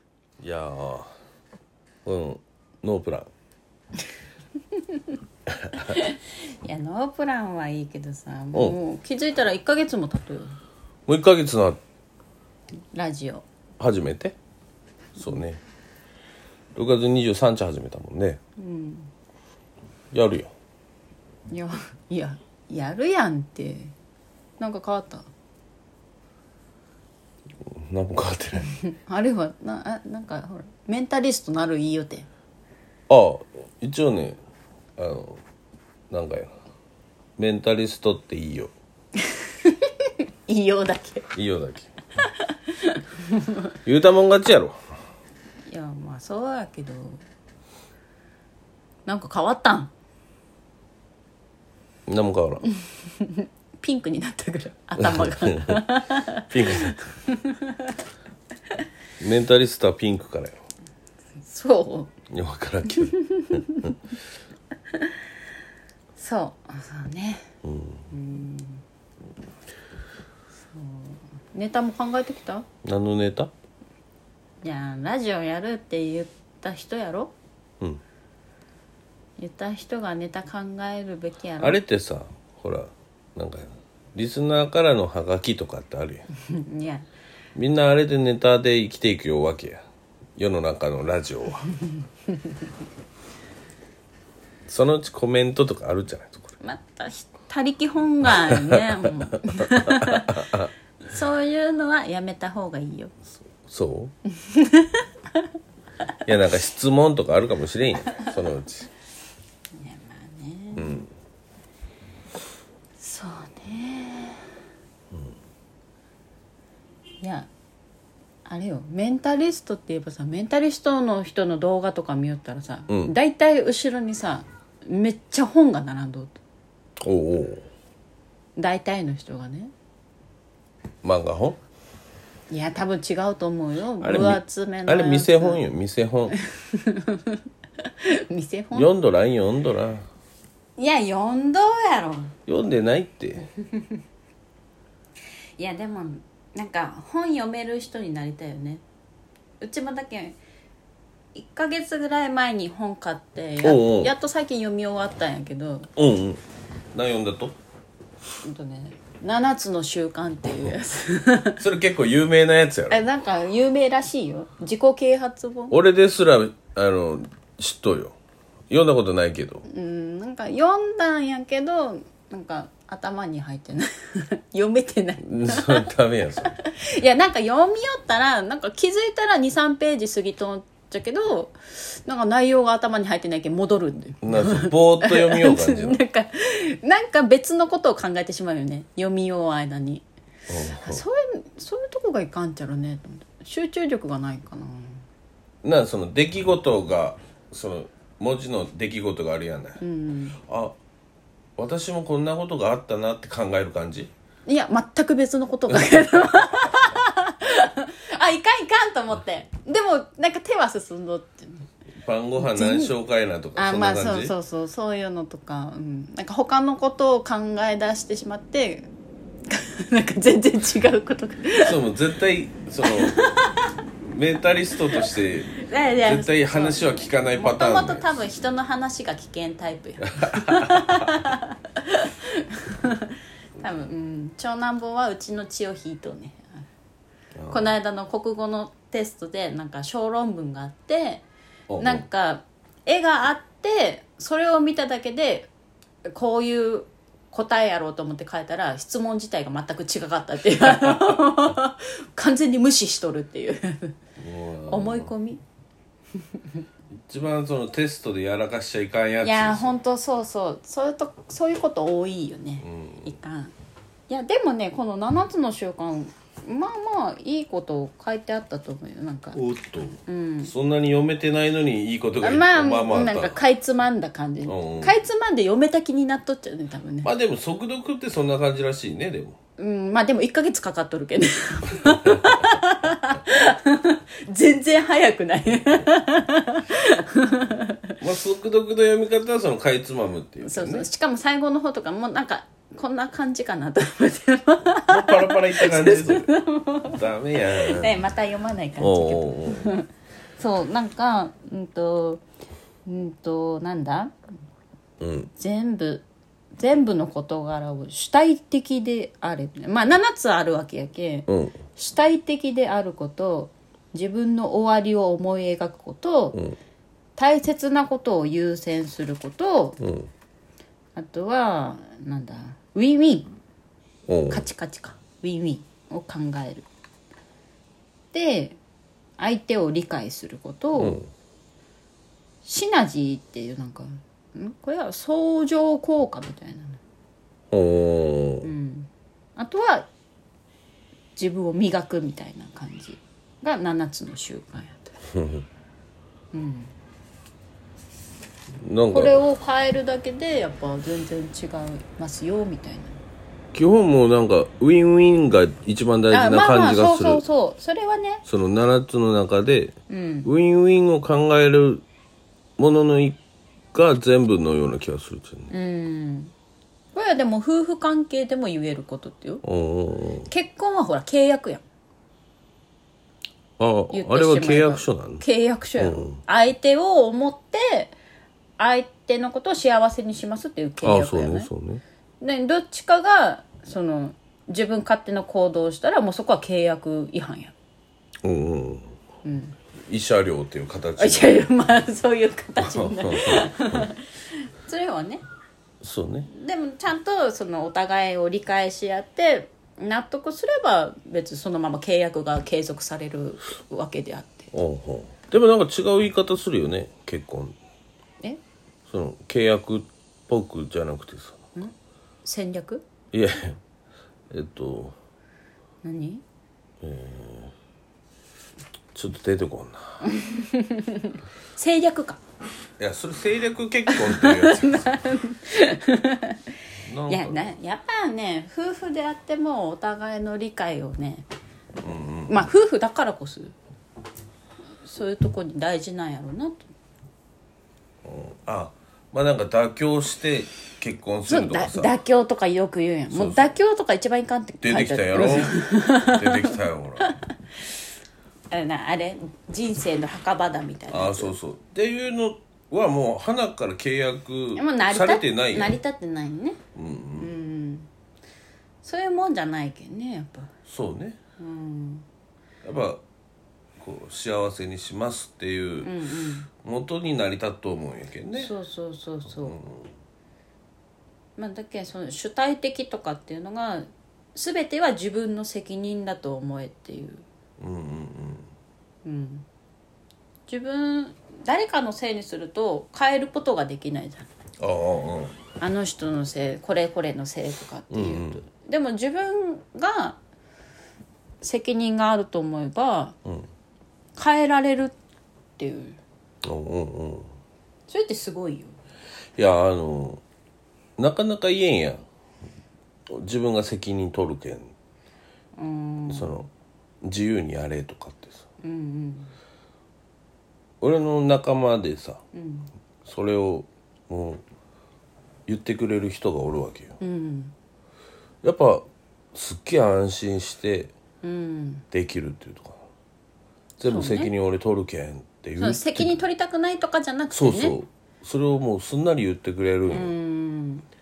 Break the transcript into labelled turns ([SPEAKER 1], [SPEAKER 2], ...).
[SPEAKER 1] いやーうんノープラン
[SPEAKER 2] いやノープランはいいけどさもう気づいたら1か月も経ったよ
[SPEAKER 1] もう1ヶ月な
[SPEAKER 2] ラジオ
[SPEAKER 1] 初めてそうね6月23日始めたもんね、やるよ
[SPEAKER 2] いやいややるやんってなんか変わった
[SPEAKER 1] 何も変わってない
[SPEAKER 2] あれはなあなんかほらメンタリストなるいいよって
[SPEAKER 1] ああ一応ねあのなんかやメンタリストっていいよ
[SPEAKER 2] いいよだけ
[SPEAKER 1] いいよだけ言うたもん勝ちやろ
[SPEAKER 2] いやまあそうやけどなんか変わったん
[SPEAKER 1] 何も変わらん
[SPEAKER 2] ピンクになったぐらい頭 が
[SPEAKER 1] ピンクになった メンタリストはピンクからよ
[SPEAKER 2] そう
[SPEAKER 1] いや分からんけど
[SPEAKER 2] そうそうねうんそうネタも考えてきた
[SPEAKER 1] 何のネタ
[SPEAKER 2] いやラジオやるって言った人やろ
[SPEAKER 1] うん
[SPEAKER 2] 言った人がネタ考えるべきやろ
[SPEAKER 1] あれってさほらなんかリスナーからのハガキとかってあるやん
[SPEAKER 2] いや
[SPEAKER 1] みんなあれでネタで生きていくよわけや世の中のラジオ はそのうちコメントとかあるじゃないとこれ
[SPEAKER 2] またひ他力本願や ねもうそういうのはやめた方がいいよ
[SPEAKER 1] そう いやなんか質問とかあるかもしれんやんそのうち
[SPEAKER 2] そうねいやあれよメンタリストって言えばさメンタリストの人の動画とか見よったらさ
[SPEAKER 1] ん
[SPEAKER 2] 大体、い後ろにさめっちゃ本が並んどうと
[SPEAKER 1] おうおう
[SPEAKER 2] 大体の人がね
[SPEAKER 1] 漫画本
[SPEAKER 2] いや多分違うと思うよ
[SPEAKER 1] あれ
[SPEAKER 2] 分厚めの
[SPEAKER 1] あれ
[SPEAKER 2] やつ
[SPEAKER 1] 店本よ店本
[SPEAKER 2] 店本
[SPEAKER 1] 読んどらん読んどらん
[SPEAKER 2] いや読んどうやろ
[SPEAKER 1] 読んでないって
[SPEAKER 2] いやでもなんか本読める人になりたいよねうちもだけ1ヶ月ぐらい前に本買ってや
[SPEAKER 1] おうおう
[SPEAKER 2] やっと最近読み終わったんやけど
[SPEAKER 1] うんうん何読んだと
[SPEAKER 2] ほんとね「7つの習慣」っていうやつ
[SPEAKER 1] それ結構有名なやつやろ
[SPEAKER 2] えなんか有名らしいよ自己啓発本
[SPEAKER 1] 俺ですらあの知っとうよ読んだことないけど
[SPEAKER 2] うんなんか読んだんやけどなんか頭に入ってない 読めてない
[SPEAKER 1] うんそれダメやそれ
[SPEAKER 2] いやなんか読みよったらなんか気づいたら23ページ過ぎとんじゃけどなんか内容が頭に入ってないけん戻るんだよ
[SPEAKER 1] なそうぼーっと読みよう感じ
[SPEAKER 2] な
[SPEAKER 1] の
[SPEAKER 2] んかなんか別のことを考えてしまうよね読みよう間にあそういうそういうとこがいかんちゃろねと思って集中力がないかな
[SPEAKER 1] なその出来事がその文字の出来事があるやない、あ私もこんなことがあったなって考える感じ
[SPEAKER 2] いや全く別のこと があいかんいかんと思ってでもなんか手は進んどって
[SPEAKER 1] 晩ご飯何紹介なとか
[SPEAKER 2] あ
[SPEAKER 1] そん
[SPEAKER 2] ま
[SPEAKER 1] な
[SPEAKER 2] あそ
[SPEAKER 1] 感
[SPEAKER 2] う
[SPEAKER 1] じ、
[SPEAKER 2] そうそうそういうのとか、うん、なんか他のことを考え出してしまって なんか全然違うことが
[SPEAKER 1] そうもう絶対そのメンタリストとして絶対話は聞かないパ
[SPEAKER 2] も
[SPEAKER 1] タ
[SPEAKER 2] とも
[SPEAKER 1] ー
[SPEAKER 2] と
[SPEAKER 1] ンで
[SPEAKER 2] 多分人の話が危険タイプや 多分、うん、長男坊はうちの血を引いとうねこの間の国語のテストでなんか小論文があって
[SPEAKER 1] おう
[SPEAKER 2] なんか絵があってそれを見ただけでこういう答えやろうと思って書いたら質問自体が全く違かったっ ていうあの完全に無視しとるっていう思い込み
[SPEAKER 1] 一番そのテストでやらかしちゃいかんやつ
[SPEAKER 2] いや本当そうそうそういうとそういうこと多いよね、いかんいやでもねこの7つの習慣まあまあいいことを書いてあったと思うよなんか
[SPEAKER 1] おっと、そんなに読めてないのにいいことがいっ
[SPEAKER 2] まあ、
[SPEAKER 1] まあまああった
[SPEAKER 2] なんかかいつまんだ感じ、
[SPEAKER 1] うんうん
[SPEAKER 2] かいつまんで読めた気になっとっちゃうね多分ね、
[SPEAKER 1] まあでも速読ってそんな感じらしいねで も
[SPEAKER 2] うん、まあでも1ヶ月かかっとるけど 全然早くない
[SPEAKER 1] まあ速読の読み方はそのかいつまむっていう、ね、
[SPEAKER 2] そうそうしかも最後の方とかもなんかこんな感じかなと思って
[SPEAKER 1] もうパラパラいった感じですダメやん、
[SPEAKER 2] ねまた読まない
[SPEAKER 1] おう
[SPEAKER 2] 感じけど
[SPEAKER 1] おうおう
[SPEAKER 2] そうなんかうんとうんとなんだ、
[SPEAKER 1] うん
[SPEAKER 2] 全部全部の事柄を主体的であれまあ7つあるわけやけん
[SPEAKER 1] うん
[SPEAKER 2] 主体的であること自分の終わりを思い描くこと、
[SPEAKER 1] ん
[SPEAKER 2] 大切なことを優先すること
[SPEAKER 1] うん
[SPEAKER 2] あとはなんだウィンウィン
[SPEAKER 1] おう
[SPEAKER 2] カチカチかウィンウィンを考えるで相手を理解すること、
[SPEAKER 1] うん
[SPEAKER 2] シナジーっていうなんかんこれは相乗効果みたいな
[SPEAKER 1] おう
[SPEAKER 2] あとは自分を磨くみたいな感じが7つの習慣やった
[SPEAKER 1] なん
[SPEAKER 2] これ
[SPEAKER 1] か
[SPEAKER 2] を変えるだけでやっぱ全然違いますよみたいな
[SPEAKER 1] 基本もうなんかウィンウィンが一番大
[SPEAKER 2] あ
[SPEAKER 1] 事な
[SPEAKER 2] まあま
[SPEAKER 1] 感
[SPEAKER 2] あ
[SPEAKER 1] じ
[SPEAKER 2] そ
[SPEAKER 1] が
[SPEAKER 2] う
[SPEAKER 1] す
[SPEAKER 2] そう
[SPEAKER 1] る
[SPEAKER 2] そうそれはね
[SPEAKER 1] その7つの中で
[SPEAKER 2] うん
[SPEAKER 1] ウィンウィンを考えるものの一が全部のような気がするっていうね
[SPEAKER 2] うんこれはでも夫婦関係でも言えることってよ
[SPEAKER 1] おうおう
[SPEAKER 2] 結婚はほら契約やん
[SPEAKER 1] おう
[SPEAKER 2] 言ってしまえば
[SPEAKER 1] ああれは契約書なの
[SPEAKER 2] 契約書やろ、
[SPEAKER 1] うん
[SPEAKER 2] 相手を思って相手のことを幸せにしますっていう契
[SPEAKER 1] ああ
[SPEAKER 2] 約
[SPEAKER 1] そう
[SPEAKER 2] や
[SPEAKER 1] ね
[SPEAKER 2] ね
[SPEAKER 1] そうね
[SPEAKER 2] ね、どっちかがその自分勝手な行動をしたらもうそこは契約違反や
[SPEAKER 1] うんうん慰謝料っていう形
[SPEAKER 2] あ
[SPEAKER 1] で
[SPEAKER 2] いやいや まあそういう形 になるそれはね
[SPEAKER 1] そうね
[SPEAKER 2] でもちゃんとそのお互いを理解し合って納得すれば別にそのまま契約が継続されるわけであって
[SPEAKER 1] おうおうでもなんか違う言い方するよね結婚
[SPEAKER 2] え
[SPEAKER 1] その契約っぽくじゃなくてさ
[SPEAKER 2] 戦略
[SPEAKER 1] いやいやえっと
[SPEAKER 2] 何
[SPEAKER 1] ちょっと出てこんな
[SPEAKER 2] 制約か
[SPEAKER 1] いやそれ政略結婚っていうやつや なん
[SPEAKER 2] い
[SPEAKER 1] か
[SPEAKER 2] やなやっぱね夫婦であってもお互いの理解をね、まあ夫婦だからこそそういうとこに大事なんやろうなと
[SPEAKER 1] あまあなんか妥協して結婚す
[SPEAKER 2] そ
[SPEAKER 1] る
[SPEAKER 2] う
[SPEAKER 1] と
[SPEAKER 2] だ
[SPEAKER 1] かさ
[SPEAKER 2] 妥協とかよく言うやんもう妥協とか一番いかんって
[SPEAKER 1] 出
[SPEAKER 2] 書
[SPEAKER 1] て
[SPEAKER 2] い
[SPEAKER 1] き
[SPEAKER 2] てあ
[SPEAKER 1] た
[SPEAKER 2] る
[SPEAKER 1] やろ 出てきたよほら
[SPEAKER 2] あれなあれ人生の墓場だみたいな
[SPEAKER 1] ああそうそうっていうのはもう花から契
[SPEAKER 2] でも成
[SPEAKER 1] 約
[SPEAKER 2] り立
[SPEAKER 1] さ
[SPEAKER 2] っ
[SPEAKER 1] れてないよ
[SPEAKER 2] 成り立ってないねうん、そういうもんじゃないけんねやっぱ
[SPEAKER 1] そうね、やっぱこう幸せにしますっていう元に成り立っと思うんやけんね、
[SPEAKER 2] そうそうそうそう、まあだけどその主体的とかっていうのが全ては自分の責任だと思えっていううん自分誰かのせいにすると変えることができないじゃん
[SPEAKER 1] ああうん
[SPEAKER 2] あの人のせいこれこれのせいとかっていうと、でも自分が責任があると思えば、変えられるっていう
[SPEAKER 1] うんうんうん
[SPEAKER 2] それってすごいよ
[SPEAKER 1] いやあのなかなか言えんやん自分が責任取るけんその自由にやれとかってさ、俺の仲間でさ、それをもう言ってくれる人がおるわけよ、やっぱすっげえ安心してできるっていうとか、全部責任俺取るけんっていう
[SPEAKER 2] その責任取りたくないとかじゃなくて
[SPEAKER 1] そ
[SPEAKER 2] ね
[SPEAKER 1] うそうそれをもうすんなり言ってくれるんよ